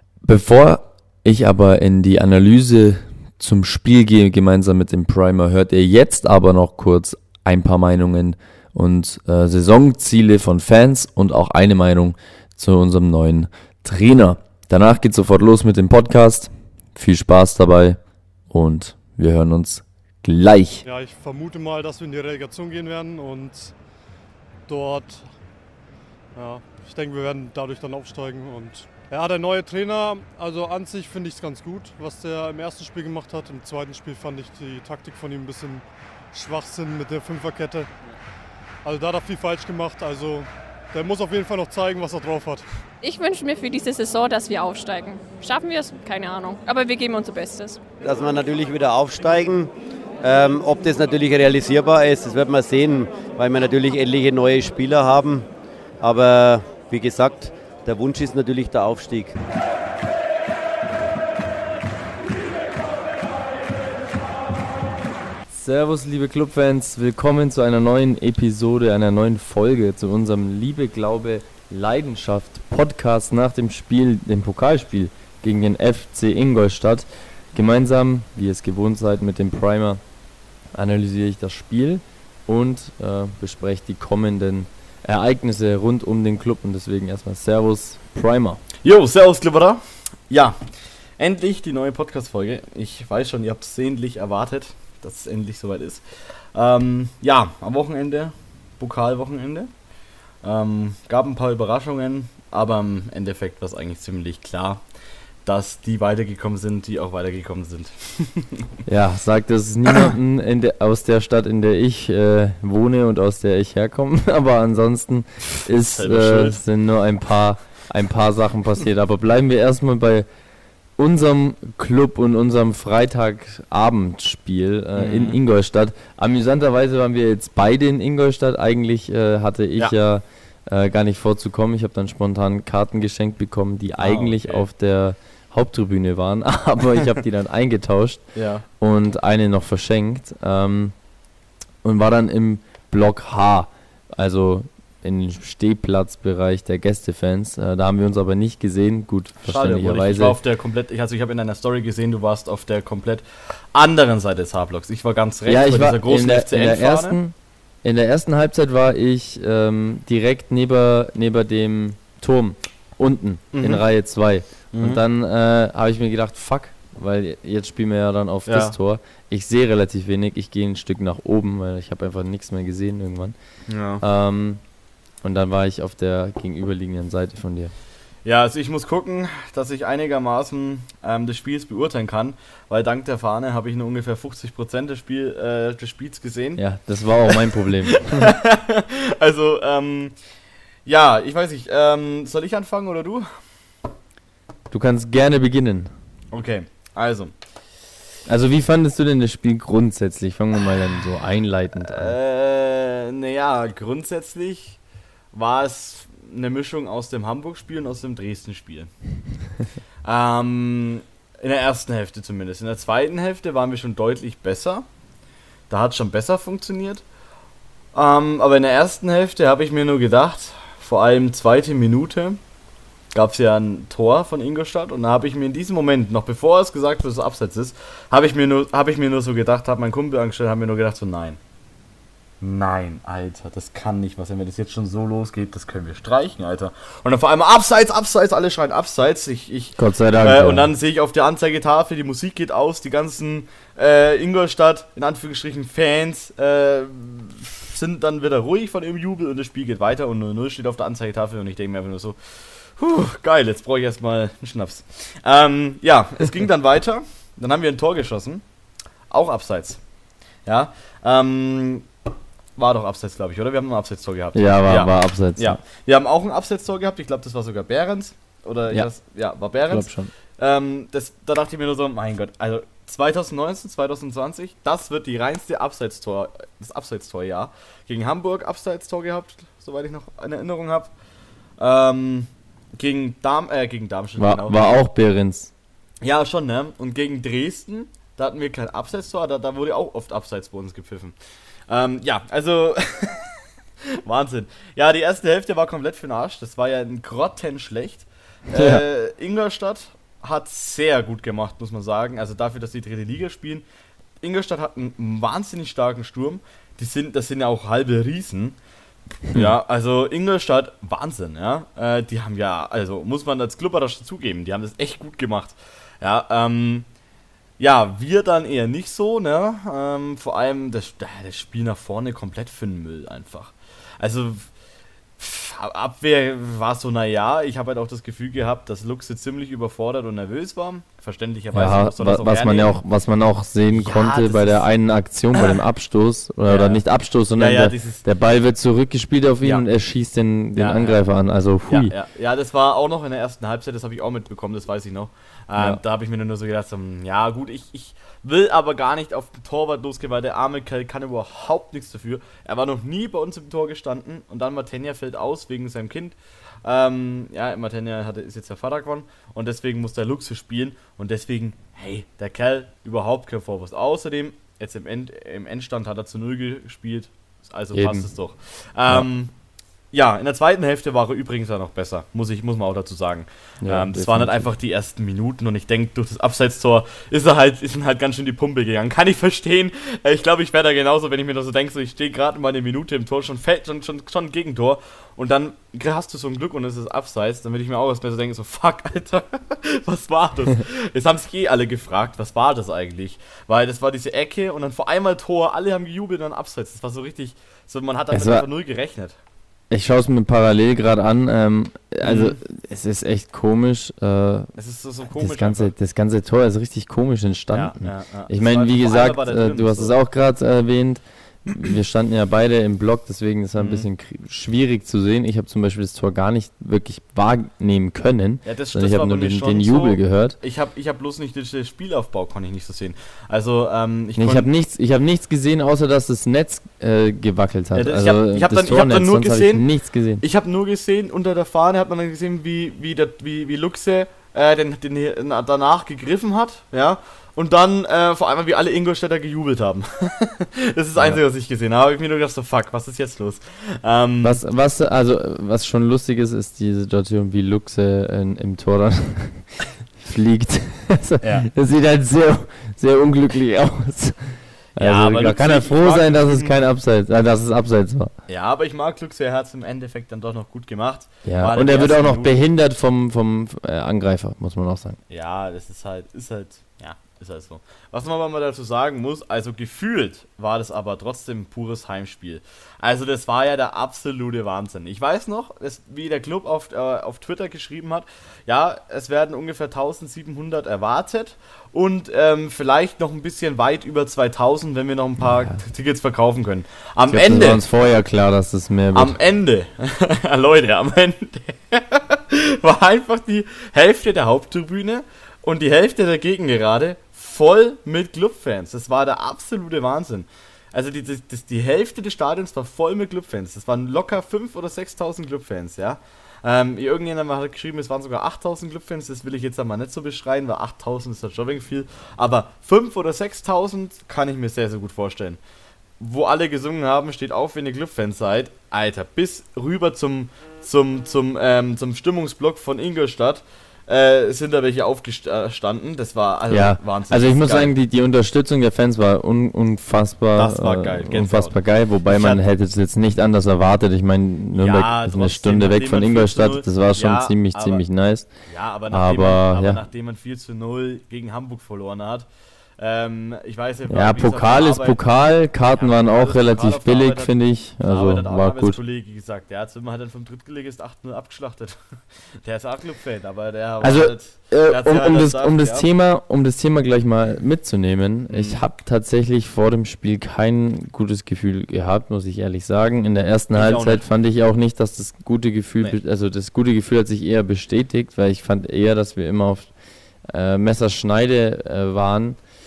Bevor ich aber in die Analyse zum Spiel gehe, gemeinsam mit dem Primer, hört ihr jetzt aber noch kurz ein paar Meinungen und äh, Saisonziele von Fans und auch eine Meinung zu unserem neuen Trainer. Danach geht sofort los mit dem Podcast. Viel Spaß dabei und wir hören uns gleich. Ja, ich vermute mal, dass wir in die Relegation gehen werden und dort, ja, ich denke, wir werden dadurch dann aufsteigen. Und ja, der neue Trainer, also an sich finde ich es ganz gut, was der im ersten Spiel gemacht hat. Im zweiten Spiel fand ich die Taktik von ihm ein bisschen Schwachsinn mit der Fünferkette. Also da hat er viel falsch gemacht. Also der muss auf jeden Fall noch zeigen, was er drauf hat. Ich wünsche mir für diese Saison, dass wir aufsteigen. Schaffen wir es? Keine Ahnung. Aber wir geben unser Bestes. Dass wir natürlich wieder aufsteigen. Ähm, ob das natürlich realisierbar ist, das wird man sehen, weil wir natürlich etliche neue Spieler haben. Aber wie gesagt, der Wunsch ist natürlich der Aufstieg. Servus, liebe Clubfans, willkommen zu einer neuen Episode, einer neuen Folge zu unserem Liebe, Glaube, Leidenschaft Podcast nach dem Spiel, dem Pokalspiel gegen den FC Ingolstadt. Gemeinsam, wie ihr es gewohnt seid, mit dem Primer analysiere ich das Spiel und äh, bespreche die kommenden Ereignisse rund um den Club und deswegen erstmal Servus Primer. Jo, Servus Glibberer. Ja, endlich die neue Podcast-Folge. Ich weiß schon, ihr habt sehnlich erwartet, dass es endlich soweit ist. Ähm, ja, am Wochenende, Pokalwochenende. Ähm, gab ein paar Überraschungen, aber im Endeffekt war es eigentlich ziemlich klar, dass die weitergekommen sind, die auch weitergekommen sind. ja, sagt es niemanden de, aus der Stadt, in der ich äh, wohne und aus der ich herkomme. Aber ansonsten ist, äh, sind nur ein paar, ein paar Sachen passiert. Aber bleiben wir erstmal bei unserem Club und unserem Freitagabendspiel äh, mhm. in Ingolstadt. Amüsanterweise waren wir jetzt beide in Ingolstadt. Eigentlich äh, hatte ich ja, ja äh, gar nicht vorzukommen. Ich habe dann spontan Karten geschenkt bekommen, die ah, eigentlich okay. auf der Haupttribüne waren, aber ich habe die dann eingetauscht ja. und eine noch verschenkt ähm, und war dann im Block H, also im Stehplatzbereich der Gästefans. Äh, da haben wir uns aber nicht gesehen, gut, verständlicherweise. Ich war auf der komplett, also ich habe in deiner Story gesehen, du warst auf der komplett anderen Seite des H-Blocks. Ich war ganz rechts ja, ich bei war dieser großen in der, FCN in der ersten In der ersten Halbzeit war ich ähm, direkt neben, neben dem Turm, unten, mhm. in Reihe 2. Mhm. Und dann äh, habe ich mir gedacht, fuck, weil jetzt spielen wir ja dann auf ja. das Tor. Ich sehe relativ wenig, ich gehe ein Stück nach oben, weil ich habe einfach nichts mehr gesehen irgendwann. Ja. Ähm, und dann war ich auf der gegenüberliegenden Seite von dir. Ja, also ich muss gucken, dass ich einigermaßen ähm, des Spiels beurteilen kann, weil dank der Fahne habe ich nur ungefähr 50% des, Spiel, äh, des Spiels gesehen. Ja, das war auch mein Problem. also, ähm, ja, ich weiß nicht, ähm, soll ich anfangen oder du? Du kannst gerne beginnen. Okay, also. Also wie fandest du denn das Spiel grundsätzlich? Fangen wir mal dann so einleitend an. Äh, naja, grundsätzlich war es eine Mischung aus dem Hamburg-Spiel und aus dem Dresden-Spiel. ähm, in der ersten Hälfte zumindest. In der zweiten Hälfte waren wir schon deutlich besser. Da hat es schon besser funktioniert. Ähm, aber in der ersten Hälfte habe ich mir nur gedacht, vor allem zweite Minute, gab es ja ein Tor von Ingolstadt und da habe ich mir in diesem Moment, noch bevor es gesagt wird, dass es abseits ist, habe ich, mir nur, hab ich mir nur so gedacht, habe mein Kumpel angestellt, haben mir nur gedacht, so nein. Nein, Alter, das kann nicht was, wenn das jetzt schon so losgeht, das können wir streichen, Alter. Und dann vor allem abseits, abseits, alle schreien abseits. Ich, ich, Gott sei Dank. Äh, ja. Und dann sehe ich auf der Anzeigetafel, die Musik geht aus, die ganzen äh, Ingolstadt, in Anführungsstrichen, Fans äh, sind dann wieder ruhig von ihrem Jubel und das Spiel geht weiter und 0 steht auf der Anzeigetafel und ich denke mir einfach nur so, Puh, geil, jetzt brauche ich erstmal einen Schnaps. Ähm, ja, es ging dann weiter. Dann haben wir ein Tor geschossen. Auch abseits. Ja. Ähm, war doch abseits, glaube ich, oder? Wir haben ein Abseits-Tor gehabt. Ja, war, ja. war abseits. Ja. Wir haben auch ein Abseits-Tor gehabt. Ich glaube, das war sogar Behrens. Oder ja, das, ja war Behrens. Ich glaube schon. Ähm, das, da dachte ich mir nur so, mein Gott, also 2019, 2020, das wird die reinste Abseits-Tor, das Abseits-Tor-Jahr. Gegen Hamburg Abseits-Tor gehabt, soweit ich noch eine Erinnerung habe. Ähm, gegen, Darm, äh, gegen Darmstadt, war, genau. War auch Behrens. Ja, schon, ne? Und gegen Dresden, da hatten wir kein Abseitstor, da, da wurde auch oft Abseits bei uns gepfiffen. Ähm, ja, also Wahnsinn. Ja, die erste Hälfte war komplett für den Arsch. Das war ja ein grottenschlecht. Ja. Äh, Ingolstadt hat sehr gut gemacht, muss man sagen. Also dafür, dass sie dritte Liga spielen. Ingolstadt hat einen wahnsinnig starken Sturm. Die sind, das sind ja auch halbe Riesen. Ja, also Ingolstadt, Wahnsinn, ja. Äh, die haben ja, also muss man als Club das zugeben, die haben das echt gut gemacht. Ja, ähm, ja, wir dann eher nicht so, ne? Ähm, vor allem das, das Spiel nach vorne komplett für den Müll einfach. Also Abwehr war so, naja, ich habe halt auch das Gefühl gehabt, dass Luxe ziemlich überfordert und nervös war. Verständlicherweise Ja, was man ja auch, was man auch sehen Ja, konnte bei der einen Aktion, bei dem Abstoß, oder, Ja. oder nicht Abstoß, sondern der, der Ball wird zurückgespielt auf ihn und er schießt den, den. Angreifer an. Also, Ja, hui. ja, das war auch noch in der ersten Halbzeit, das habe ich auch mitbekommen, das weiß ich noch. Ähm. Da habe ich mir nur so gedacht, so, ja gut, ich, ich will aber gar nicht auf den Torwart losgehen, weil der arme Kerl kann überhaupt nichts dafür. Er war noch nie bei uns im Tor gestanden und dann Martenja fällt aus wegen seinem Kind. Ähm, ja, Martenja hatte, ist jetzt der Vater geworden und deswegen muss der Luxe spielen und deswegen, hey, der Kerl überhaupt kein Vorwurf. Außerdem, jetzt im, End, im Endstand hat er zu Null gespielt, also Eben. passt es doch. Ähm, ja, in der zweiten Hälfte war er übrigens ja noch besser, muss, ich, muss man auch dazu sagen. Ja, ähm, das waren halt einfach die ersten Minuten und ich denke, durch das Abseitstor ist er halt, ist halt ganz schön die Pumpe gegangen. Kann ich verstehen. Äh, Ich glaube, ich wäre da genauso, wenn ich mir da so denke, so ich stehe gerade mal eine Minute im Tor, schon fällt schon, schon, schon ein Gegentor und dann hast du so ein Glück und es ist Abseits, dann würde ich mir auch erstmal so denken, so fuck, Alter, was war das? Jetzt haben sich eh alle gefragt, was war das eigentlich? Weil das war diese Ecke und dann vor einmal Tor, alle haben gejubelt und dann Abseits. Das war so richtig, so man hat damit einfach null gerechnet. Ich schaue es mir parallel gerade an. Ähm, also, Mhm. es ist echt komisch. Äh, Es ist so, so komisch. das, ganze, einfach. das ganze Tor ist richtig komisch entstanden. Ja, ja, ja. Ich meine, wie gesagt, äh, du hast es auch gerade erwähnt. Wir standen ja beide im Block, deswegen ist es ein Mhm. bisschen schwierig zu sehen. Ich habe zum Beispiel das Tor gar nicht wirklich wahrnehmen können, Ja, das, das ich habe nur den, den Jubel so. gehört. Ich habe ich hab bloß nicht den den Spielaufbau, konnte ich nicht so sehen. Also, ähm, ich, Nee, ich habe nichts, ich hab nichts gesehen, außer dass das Netz äh, gewackelt hat. Ja, das- ich also hab- ich hab das dann- ich hab dann nur hab gesehen- ich nichts gesehen. Ich habe nur gesehen, unter der Fahne hat man dann gesehen, wie, wie, der, wie, wie Luxe äh, den, den na- danach gegriffen hat, ja. Und dann äh, vor allem, wie alle Ingolstädter gejubelt haben. das ist das Einzige, was ich gesehen habe. Habe ich mir nur gedacht, so fuck, was ist jetzt los? Ähm, Was, was, also, was schon lustig ist, ist die Situation, wie Luxe in, im Tor dann fliegt. Also, Ja. Das sieht halt sehr, sehr unglücklich aus. Ja, Also, aber da kann er froh sein, dass es kein Abseits, äh, dass es Abseits war. Ja, aber ich mag Luxe, er hat es im Endeffekt dann doch noch gut gemacht. Ja, War und er wird auch noch Minuten. behindert vom, vom äh, Angreifer, muss man auch sagen. Ja, das ist halt, ist halt, ja, ist halt so. Was man aber mal dazu sagen muss, also gefühlt war das aber trotzdem ein pures Heimspiel. Also das war ja der absolute Wahnsinn. Ich weiß noch, das, wie der Club auf, äh, auf Twitter geschrieben hat, ja, es werden ungefähr 1700 erwartet und ähm, vielleicht noch ein bisschen weit über 2000, wenn wir noch ein paar Ja. Tickets verkaufen können. Am glaub, Das Ende war uns vorher klar, dass es mehr wird. am Ende, Leute, am Ende war einfach die Hälfte der Haupttribüne und die Hälfte der Gegengerade voll mit Clubfans. Das war der absolute Wahnsinn. Also die, die, die Hälfte des Stadions war voll mit Clubfans. Das waren locker 5.000 oder 6.000 Clubfans, ja. Ähm, irgendjemand hat geschrieben, es waren sogar 8.000 Clubfans. Das will ich jetzt einmal nicht so beschreien, weil 8.000 ist halt schon viel. Aber 5.000 oder 6.000 kann ich mir sehr, sehr gut vorstellen wo alle gesungen haben, steht auf, wenn ihr Clubfans seid. Alter, bis rüber zum, zum, zum, ähm, zum Stimmungsblock von Ingolstadt äh, sind da welche aufgestanden. Das war also ja, Wahnsinn. also ich muss geil. sagen, die, die Unterstützung der Fans war un, unfassbar, Das war geil, Gänsehaut. unfassbar geil, wobei Ich man hätte es jetzt nicht anders erwartet. Ich meine, Nürnberg Ja, ist eine Stunde weg von man 4 zu Ingolstadt, 0 das war schon Ja, ziemlich, aber- ziemlich nice. Ja, aber nachdem, Aber, man, aber ja. nachdem man 4 zu 0 gegen Hamburg verloren hat, ähm, ich weiß nicht, Ja, Pokal ist Pokal, Karten Ja, waren auch relativ billig, finde ich. Also war gut. Arbeitskollege gesagt, der hat hat dann vom Drittligist 8-0 abgeschlachtet. Der ist auch Club-Fan, aber der Also, halt, der Äh, hat um, halt um, das, um. Thema, um das Thema gleich mal mitzunehmen, Mhm. ich habe tatsächlich vor dem Spiel kein gutes Gefühl gehabt, muss ich ehrlich sagen. In der ersten Ich Halbzeit fand ich auch nicht, dass das gute Gefühl, Nee. also das gute Gefühl hat sich eher bestätigt, weil ich fand eher, dass wir immer auf äh, Messerschneide äh, waren.